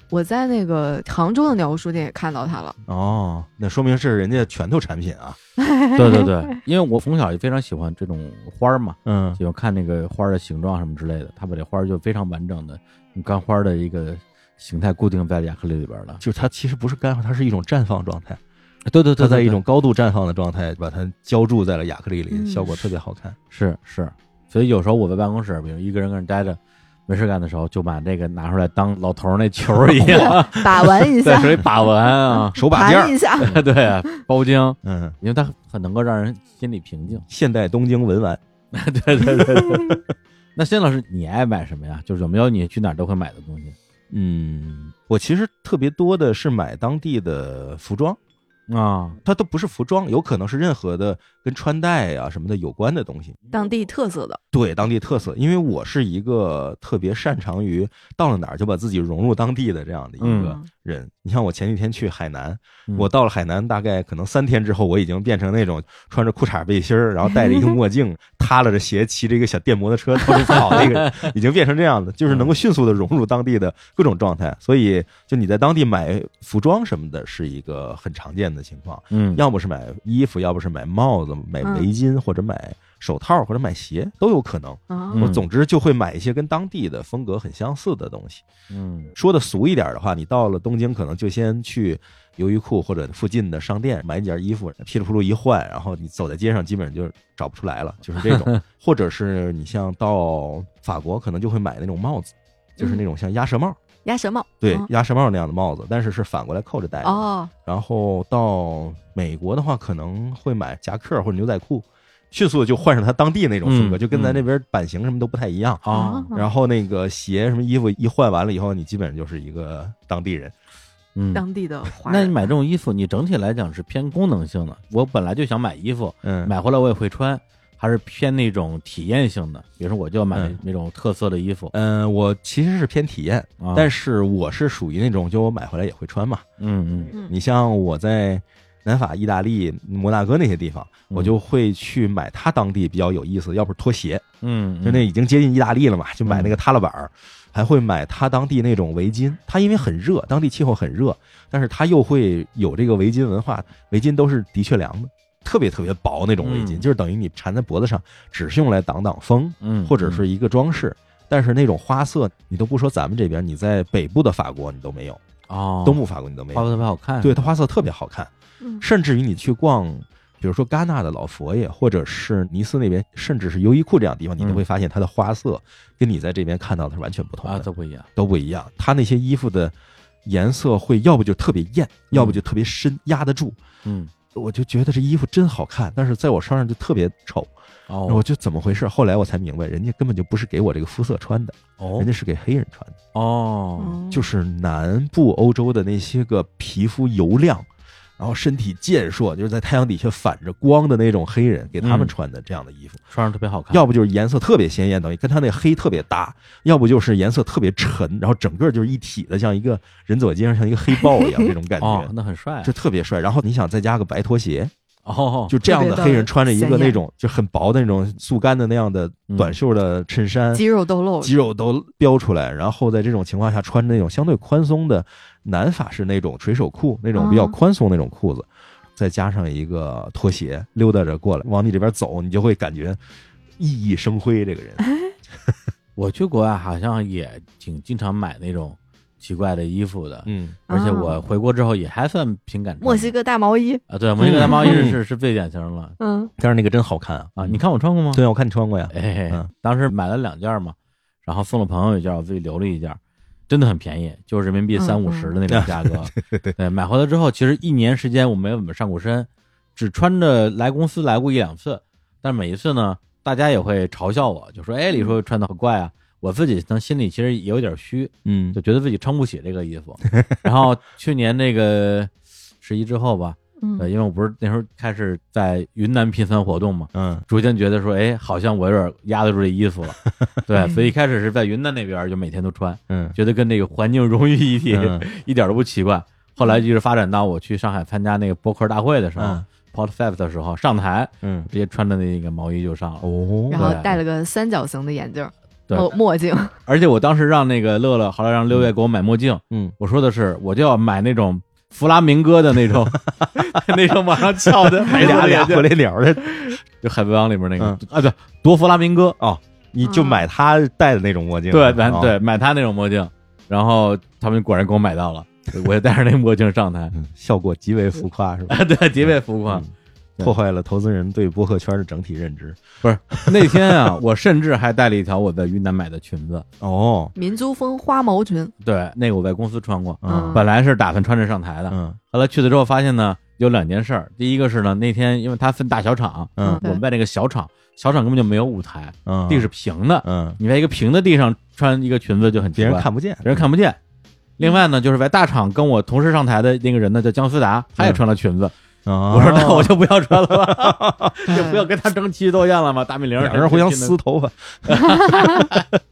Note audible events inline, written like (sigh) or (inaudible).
我在那个杭州的鸟屋书店也看到它了，哦，那说明是人家拳头产品啊。对对对，因为我从小就非常喜欢这种花儿嘛，嗯喜欢看那个花儿的形状什么之类的。他把这花儿就非常完整的用干花儿的一个形态固定在亚克力里边了，。就是它其实不是干花，它是一种绽放状态，啊对对它在一种高度绽放的状态，把它浇筑在了亚克力里，嗯效果特别好看。，是是，所以有时候我在办公室，比如一个人跟那待着。没事干的时候，就把这个拿出来当老头儿那球儿一 (laughs) 样，把玩一在 (laughs) 下，手里把玩啊 (laughs) 手把件盘儿，一下，对啊，包浆，嗯，因为它很能够让人心里平静。现代东京文玩。 (laughs) 对对对对。 (laughs) 那辛老师，你爱买什么呀？就是有没有你去哪儿都会买的东西嗯，我其实特别多的是买当地的服装，啊？它都不是服装，有可能是任何的跟穿戴啊什么的有关的东西。当地特色的，对当地特色，因为我是一个特别擅长于到了哪儿就把自己融入当地的这样的一个嗯人。你像我前几天去海南，嗯我到了海南大概可能三天之后，我已经变成那种穿着裤衩背心儿，然后戴着一个 (laughs) 墨镜，塌拉着鞋，骑着一个小电摩托车到处跑那个人，已经变成这样的，就是嗯能够迅速的融入当地的各种状态。所以，就你在当地买服装什么的，是一个很常见的情况。嗯，要不是买衣服，要不是买帽子、买嗯围巾，或者买手套，或者买鞋，都有可能。啊嗯我总之就会买一些跟当地的风格很相似的东西。嗯说的俗一点的话，你到了东京，可能就先去优衣库或者附近的商店买几件衣服，噼里扑噜一换，然后你走在街上，基本上就找不出来了，就是这 (laughs) 种。或者是你像到法国，可能就会买那种帽子，就是那种像鸭舌帽，鸭舌帽，对哦嗯，鸭舌帽那样的帽子，但是是反过来扣着戴的。哦，然后到美国的话，可能会买夹克或者牛仔裤，迅速地就换上他当地那种风格，嗯就跟咱嗯那边版型什么都不太一样。啊，嗯然后那个鞋什么衣服一换完了以后，你基本上就是一个当地人。嗯。当地的华人，那你买这种衣服，你整体来讲是偏功能性的。我本来就想买衣服，嗯，买回来我也会穿，还是偏那种体验性的。比如说，我就要买嗯那种特色的衣服，嗯，我其实是偏体验，啊但是我是属于那种就我买回来也会穿嘛。嗯嗯，嗯你像我在南法、意大利、摩纳哥那些地方，嗯我就会去买他当地比较有意思的，要不是拖鞋，嗯，就那已经接近意大利了嘛，就买那个踏拉板儿，还会买他当地那种围巾。他因为很热，当地气候很热，但是他又会有这个围巾文化，围巾都是的确凉的，特别特别薄那种围巾，嗯就是等于你缠在脖子上，只是用来挡挡风嗯，或者是一个装饰。但是那种花色，你都不说咱们这边，你在北部的法国你都没有，哦，东部法国你都没花有。色特别好看，对，它花色特别好看，嗯甚至于你去逛，比如说戛纳的老佛爷，或者是尼斯那边，甚至是优衣库这样的地方，你嗯都会发现它的花色跟你在这边看到的是完全不同啊，的，都不一样。都不一样。它那些衣服的颜色会要不就特别艳，要不就特别深，压得住。嗯我就觉得这衣服真好看，但是在我身上就特别丑。哦我就怎么回事？后来我才明白，人家根本就不是给我这个肤色穿的，哦人家是给黑人穿的，哦，嗯就是南部欧洲的那些个皮肤油亮。然后身体健硕，就是在太阳底下反着光的那种黑人，给他们嗯穿的这样的衣服，穿上特别好看，要不就是颜色特别鲜艳，等于跟他那黑特别搭；要不就是颜色特别沉，然后整个就是一体的，像一个人走在街上像一个黑豹一样这种感哦觉，，那很帅啊就，特别帅。然后你想再加个白拖鞋，哦，就这样的特别的黑人穿着一个显眼那种就很薄的那种速干的那样的嗯嗯短袖的衬衫，肌肉都露了肌。肉都飙出来，然后在这种情况下穿着那种相对宽松的南法式那种垂手裤，那种比啊较宽松那种裤子，再加上一个拖鞋，溜达着过来往你这边走，你就会感觉熠熠生辉。这个 (laughs) 人，我去国外好像也挺经常买那种奇怪的衣服的，嗯，而且啊我回国之后也还算挺敢穿的。墨西哥大毛衣，啊，对，墨西哥大毛衣嗯是是最典型的了嗯，但是那个真好看啊！啊！你看我穿过吗？对啊，我看你穿过呀，哎，嗯当时买了两件嘛，然后送了朋友一件，我自己留了一件，真的很便宜，就是人民币嗯三五十的那种价格。对，买回来之后，其实一年时间我没有怎么上过身，只穿着来公司来过一两次，但每一次呢，大家也会嘲笑我，就说：“哎，李叔穿的好怪啊！”我自己呢心里其实也有点虚，嗯就觉得自己撑不起这个衣服。然后去年那个十一之后吧，呃，嗯，因为我不是那时候开始在云南拼团活动嘛，嗯逐渐觉得说，哎，好像我有点压得住这衣服 (laughs) 了，对，所以一开始是在云南那边儿就每天都穿，嗯， (laughs) 觉得跟这个环境融于一体，嗯 (laughs) 一点儿都不奇怪。后来就是发展到我去上海参加那个播客大会的时候、嗯 p o d f e s t 的时候，上台嗯，直接穿着那个毛衣就上了。哦然后对戴了个三角形的眼镜，对墨墨镜，而且我当时让那个乐乐，后来让六月给我买墨镜，嗯，我说的是我就要买那种弗拉明哥的那 (laughs) 种，那种往上翘的还俩哎俩就回来聊的，嗯就海贼王里边那个、嗯啊，对，夺弗拉明哥你就买他戴的那种墨镜，对，买哦，对买他那种墨镜，然后他们果然给我买到了，我也戴着那墨镜上台 (laughs) 嗯效果极为浮夸，是吧？啊，对，极为浮夸。嗯破坏了投资人对播客圈的整体认知。 (laughs) 那天啊，我甚至还带了一条我在云南买的裙子，哦，民族风花毛裙，对，那个我在公司穿过，嗯本来是打算穿着上台的，啊嗯后来去了之后发现呢，有两件事儿，第一个是呢，那天因为它分大小场，嗯我对们在那个小场，小场根本就没有舞台，嗯，地是平的，嗯，你在一个平的地上穿一个裙子就很奇别人怪看不见，人看不见。另外呢，就是在大厂跟我同时上台的那个人呢，叫姜思达，他也穿了裙子。啊我说那我就不要穿了吧，对 (laughs) 不要跟他争奇斗艳了嘛。大米玲儿两人互相撕，头发，